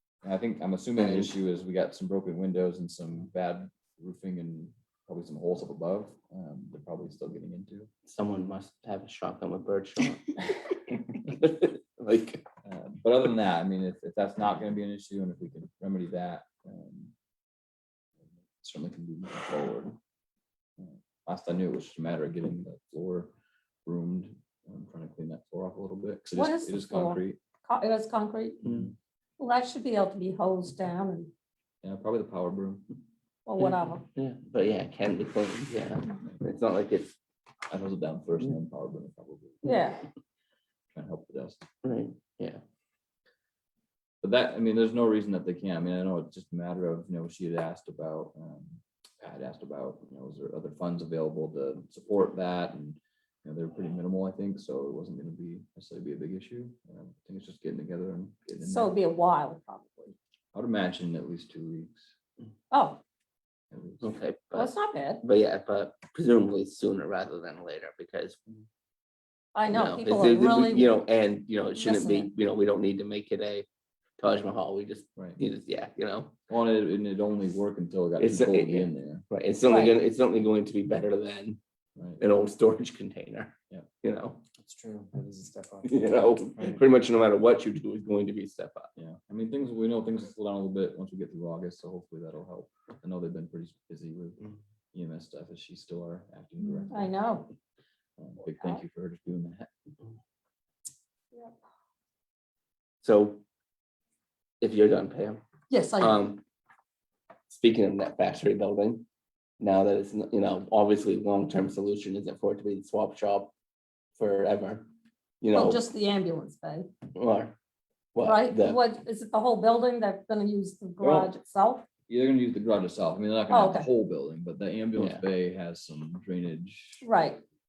And I think, I'm assuming the And- issue is we got some broken windows and some bad roofing and probably some holes up above, um, they're probably still getting into. Someone must have a shotgun with bird shot. Like, Uh, But other than that, I mean, if, if that's not gonna be an issue and if we can remedy that, um, certainly can be moving forward. Uh, Last I knew, it was just a matter of getting the floor roomed, I'm trying to clean that floor off a little bit, What because is it the is floor? concrete. Co- It was concrete. Mm. Well, that should be able to be hosed down and, Yeah, probably the power broom. or whatever. yeah, but yeah, it can be cleaned, yeah. It's not like it's, I hose it down first and then power broom probably, Yeah, trying to help the dust. right, yeah. But that, I mean, there's no reason that they can't. I mean, I know it's just a matter of, you know, she had asked about, um, I had asked about, you know, is there other funds available to support that? And, you know, they were pretty minimal, I think, so it wasn't gonna be necessarily be a big issue. Um, I think it's just getting together and getting in so there. it'd be a while probably. I would imagine at least two weeks. Oh, at least. Okay, well, it's but, not bad. but yeah, but presumably sooner rather than later, because. I you know it- people it- are it- we- really. You know, and, you know, it shouldn't missing be, you know, we don't need to make it a Taj Mahal, we just, Right. you just, yeah, you know. Well, and it- and it'd only work until it got It's- people it- in there, Right, it's only Right. gonna, it's only going to be better than right? an old storage container. Yeah. You know, That's true. That is a step on. you know, Right. pretty much no matter what you do is going to be a step up. Yeah, I mean, things, we know things will slow down a little bit once we get through August, so hopefully that'll help. I know they've been pretty busy with Mm. EMS stuff, is she still our acting director? Mm, I know. Oh, Um, Big thank you for her just doing that. So if you're done, Pam, Yes, I. um, speaking of that factory building, now that it's, n- you know, obviously long-term solution isn't for it to be the swap shop forever, you Well, know, just the ambulance bay, or right? what, the, What, is it the whole building that's gonna use the garage itself? Yeah, they're gonna use the garage itself. I mean, they're not gonna Oh, have the okay. whole building, but the ambulance Yeah. bay has some drainage Right.